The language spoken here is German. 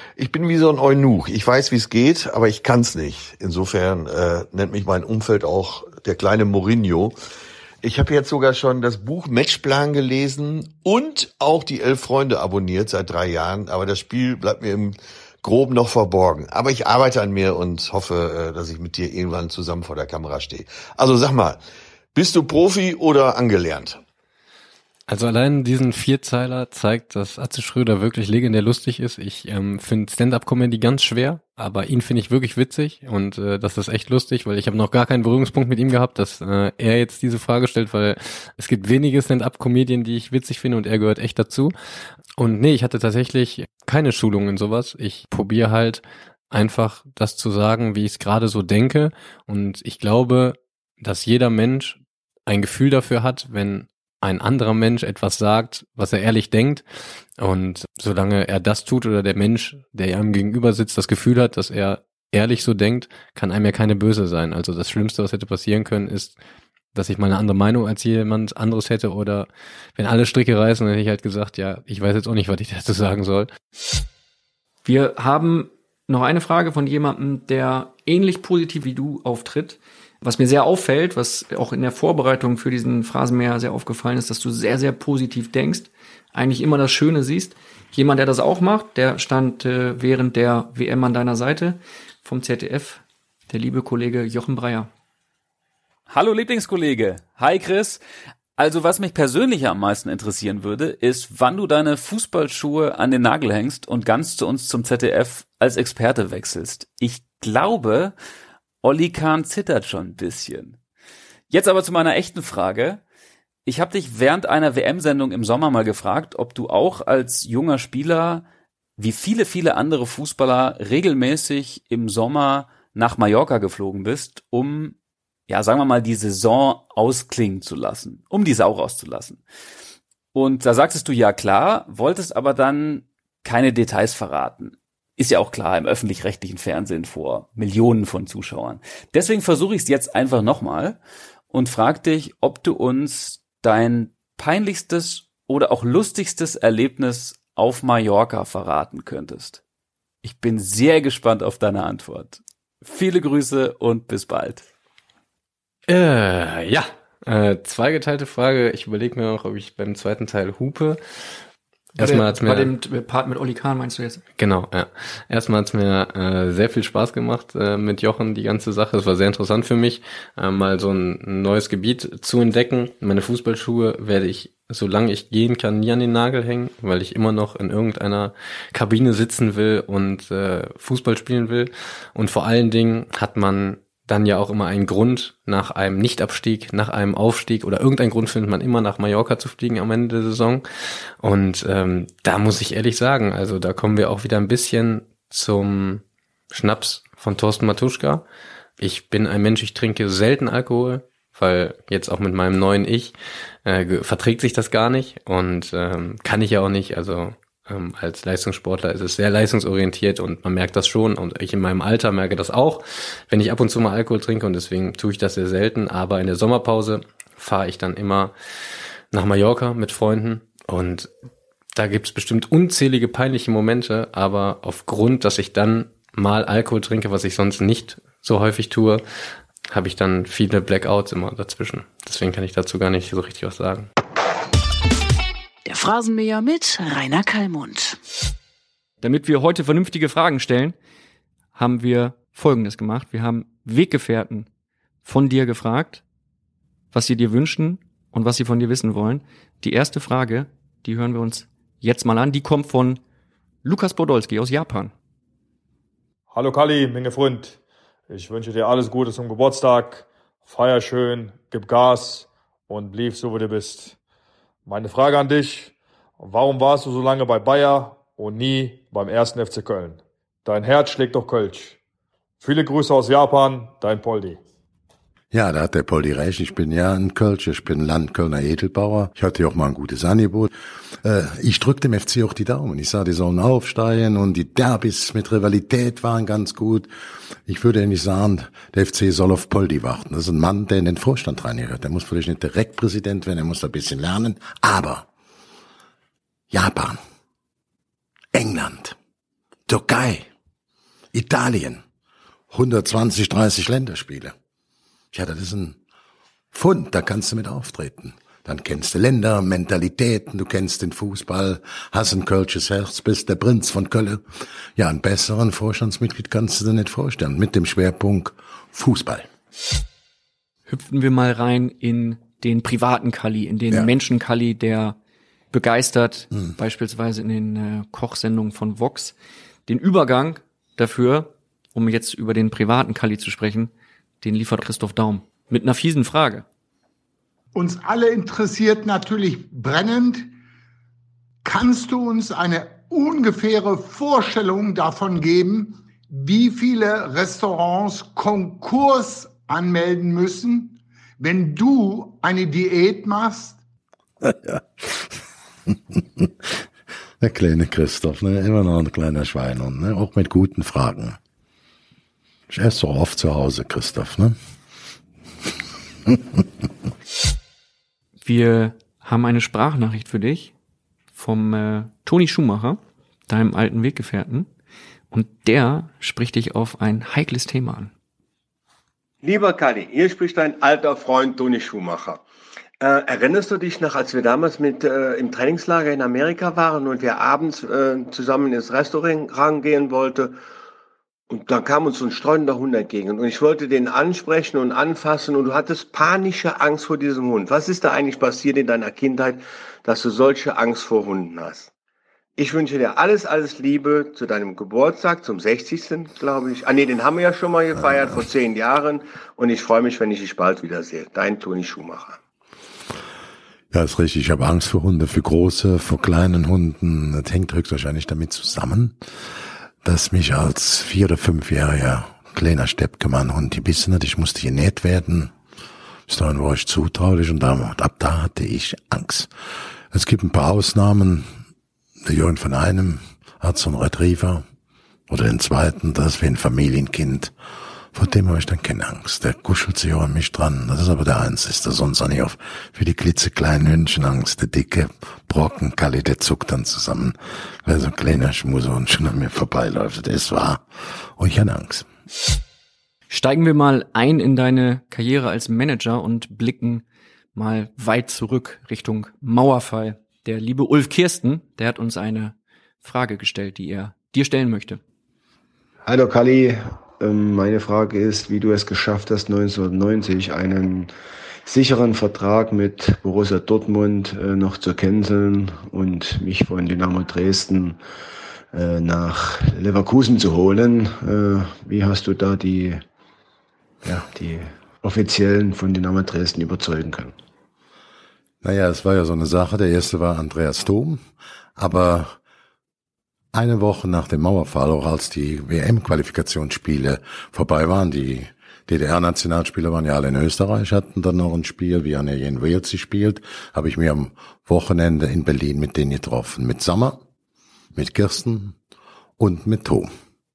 Ich bin wie so ein Eunuch. Ich weiß, wie es geht, aber ich kann's nicht. Insofern äh, nennt mich mein Umfeld auch der kleine Mourinho. Ich habe jetzt sogar schon das Buch Matchplan gelesen und auch die Elf Freunde abonniert seit drei Jahren. Aber das Spiel bleibt mir im Groben noch verborgen. Aber ich arbeite an mir und hoffe, äh, dass ich mit dir irgendwann zusammen vor der Kamera stehe. Also sag mal, bist du Profi oder angelernt? Also allein diesen Vierzeiler zeigt, dass Atze Schröder wirklich legendär lustig ist. Ich ähm, finde Stand-up-Comedy ganz schwer, aber ihn finde ich wirklich witzig und äh, das ist echt lustig, weil ich habe noch gar keinen Berührungspunkt mit ihm gehabt, dass äh, er jetzt diese Frage stellt, weil es gibt wenige Stand-up-Comedien, die ich witzig finde und er gehört echt dazu. Und nee, ich hatte tatsächlich keine Schulung in sowas. Ich probiere halt einfach das zu sagen, wie ich es gerade so denke und ich glaube, dass jeder Mensch ein Gefühl dafür hat, wenn ein anderer Mensch etwas sagt, was er ehrlich denkt. Und solange er das tut oder der Mensch, der ihm gegenüber sitzt, das Gefühl hat, dass er ehrlich so denkt, kann einem ja keine böse sein. Also das Schlimmste, was hätte passieren können, ist, dass ich mal eine andere Meinung als jemand anderes hätte oder wenn alle Stricke reißen, dann hätte ich halt gesagt, ja, ich weiß jetzt auch nicht, was ich dazu sagen soll. Wir haben noch eine Frage von jemandem, der ähnlich positiv wie du auftritt. Was mir sehr auffällt, was auch in der Vorbereitung für diesen Phrasenmäher sehr aufgefallen ist, dass du sehr, sehr positiv denkst, eigentlich immer das Schöne siehst. Jemand, der das auch macht, der stand äh, während der WM an deiner Seite vom ZDF, der liebe Kollege Jochen Breyer. Hallo Lieblingskollege. Hi Chris. Also was mich persönlich am meisten interessieren würde, ist, wann du deine Fußballschuhe an den Nagel hängst und ganz zu uns zum ZDF als Experte wechselst. Ich glaube, Olli Kahn zittert schon ein bisschen. Jetzt aber zu meiner echten Frage. Ich habe dich während einer WM-Sendung im Sommer mal gefragt, ob du auch als junger Spieler, wie viele, viele andere Fußballer, regelmäßig im Sommer nach Mallorca geflogen bist, um, ja, sagen wir mal, die Saison ausklingen zu lassen, um die Sau rauszulassen. Und da sagtest du ja klar, wolltest aber dann keine Details verraten. Ist ja auch klar im öffentlich-rechtlichen Fernsehen vor Millionen von Zuschauern. Deswegen versuche ich es jetzt einfach nochmal und frag dich, ob du uns dein peinlichstes oder auch lustigstes Erlebnis auf Mallorca verraten könntest. Ich bin sehr gespannt auf deine Antwort. Viele Grüße und bis bald. Äh, ja, äh, zweigeteilte Frage. Ich überlege mir noch, ob ich beim zweiten Teil hupe. Erstmal hat's mir bei dem Part mit Olli Kahn meinst du jetzt? Genau, ja. Erstmal hat's mir äh, sehr viel Spaß gemacht äh, mit Jochen, die ganze Sache. Es war sehr interessant für mich, äh, mal so ein neues Gebiet zu entdecken. Meine Fußballschuhe werde ich, solange ich gehen kann, nie an den Nagel hängen, weil ich immer noch in irgendeiner Kabine sitzen will und äh, Fußball spielen will. Und vor allen Dingen hat man dann ja auch immer einen Grund nach einem Nichtabstieg, nach einem Aufstieg oder irgendeinen Grund findet man immer nach Mallorca zu fliegen am Ende der Saison. Und ähm, da muss ich ehrlich sagen, also da kommen wir auch wieder ein bisschen zum Schnaps von Thorsten Matuschka. Ich bin ein Mensch, ich trinke selten Alkohol, weil jetzt auch mit meinem neuen Ich äh, verträgt sich das gar nicht und ähm, kann ich ja auch nicht. Also ähm, als Leistungssportler ist es sehr leistungsorientiert und man merkt das schon und ich in meinem Alter merke das auch, wenn ich ab und zu mal Alkohol trinke und deswegen tue ich das sehr selten. Aber in der Sommerpause fahre ich dann immer nach Mallorca mit Freunden und da gibt's bestimmt unzählige peinliche Momente, aber aufgrund, dass ich dann mal Alkohol trinke, was ich sonst nicht so häufig tue, habe ich dann viele Blackouts immer dazwischen. Deswegen kann ich dazu gar nicht so richtig was sagen. Der Phrasenmäher mit Rainer Kallmund. Damit wir heute vernünftige Fragen stellen, haben wir Folgendes gemacht. Wir haben Weggefährten von dir gefragt, was sie dir wünschen und was sie von dir wissen wollen. Die erste Frage, die hören wir uns jetzt mal an. Die kommt von Lukas Podolski aus Japan. Hallo Kali, mein Freund. Ich wünsche dir alles Gute zum Geburtstag. Feier schön, gib Gas und blieb so, wie du bist. Meine Frage an dich. Warum warst du so lange bei Bayer und nie beim ersten FC Köln? Dein Herz schlägt doch Kölsch. Viele Grüße aus Japan, dein Poldi. Ja, da hat der Poldi recht. Ich bin ja ein Kölsch, ich bin Landkölner Edelbauer. Ich hatte ja auch mal ein gutes Angebot. Äh, ich drücke dem FC auch die Daumen. Ich sah, die sollen aufsteigen und die Derbys mit Rivalität waren ganz gut. Ich würde ja nicht sagen, der FC soll auf Poldi warten. Das ist ein Mann, der in den Vorstand reingehört. Der muss vielleicht nicht direkt Präsident werden, er muss da ein bisschen lernen. Aber Japan, England, Türkei, Italien, 120, 30 Länderspiele. Ja, das ist ein Fund, da kannst du mit auftreten. Dann kennst du Länder, Mentalitäten, du kennst den Fußball, hast ein kölsches Herz, bist der Prinz von Köln. Ja, einen besseren Vorstandsmitglied kannst du dir nicht vorstellen, mit dem Schwerpunkt Fußball. Hüpfen wir mal rein in den privaten Kali, in den Ja. Menschen Kali, der begeistert, Hm. beispielsweise in den äh, Kochsendungen von Vox. Den Übergang dafür, um jetzt über den privaten Kali zu sprechen, den liefert Christoph Daum. Mit einer fiesen Frage. Uns alle interessiert natürlich brennend, kannst du uns eine ungefähre Vorstellung davon geben, wie viele Restaurants Konkurs anmelden müssen, wenn du eine Diät machst? Ja. Der kleine Christoph, ne? immer noch ein kleiner Schweinhund, ne? auch mit guten Fragen. Ich esse so oft zu Hause, Christoph. Ne? Wir haben eine Sprachnachricht für dich vom äh, Toni Schumacher, deinem alten Weggefährten. Und der spricht dich auf ein heikles Thema an. Lieber Kali, hier spricht dein alter Freund Toni Schumacher. Äh, erinnerst du dich noch, als wir damals mit äh, im Trainingslager in Amerika waren und wir abends äh, zusammen ins Restaurant gehen wollten und dann kam uns so ein streunender Hund entgegen und ich wollte den ansprechen und anfassen und du hattest panische Angst vor diesem Hund. Was ist da eigentlich passiert in deiner Kindheit, dass du solche Angst vor Hunden hast? Ich wünsche dir alles, alles Liebe zu deinem Geburtstag, zum 60. glaube ich. Ah nee, den haben wir ja schon mal gefeiert vor zehn Jahren und ich freue mich, wenn ich dich bald wiedersehe. Dein Toni Schumacher. Ja, ist richtig. Ich habe Angst vor Hunde, für große, vor kleinen Hunden. Das hängt höchstwahrscheinlich damit zusammen, dass mich als vier- oder fünfjähriger kleiner Steppkemann Hund gebissen hat. Ich musste genäht werden. Bis dahin war ich zutraulich und ab da hatte ich Angst. Es gibt ein paar Ausnahmen. Der Jürgen von einem hat so einen Retriever oder den zweiten, das ist wie ein Familienkind. Vor dem habe ich dann keine Angst. Der kuschelt sich auch an mich dran. Das ist aber der Einzige. Sonst habe ich auf für die klitzekleinen Hündchen Angst. Der dicke Brocken, Kalli, der zuckt dann zusammen. Weil so ein kleiner Schmusehund schon an mir vorbeiläuft. Der ist wahr. Und ich habe Angst. Steigen wir mal ein in deine Karriere als Manager und blicken mal weit zurück Richtung Mauerfall. Der liebe Ulf Kirsten, der hat uns eine Frage gestellt, die er dir stellen möchte. Hallo Kali, meine Frage ist, wie du es geschafft hast, 1990 einen sicheren Vertrag mit Borussia Dortmund äh, noch zu canceln und mich von Dynamo Dresden äh, nach Leverkusen zu holen. Äh, wie hast du da die, ja, die Offiziellen von Dynamo Dresden überzeugen können? Naja, es war ja so eine Sache. Der erste war Andreas Dom, aber eine Woche nach dem Mauerfall, auch als die WM-Qualifikationsspiele vorbei waren, die DDR-Nationalspieler waren ja alle in Österreich, hatten dann noch ein Spiel, wie Anne Jen Wirzi spielt, habe ich mir am Wochenende in Berlin mit denen getroffen. Mit Sommer, mit Kirsten und mit Tom.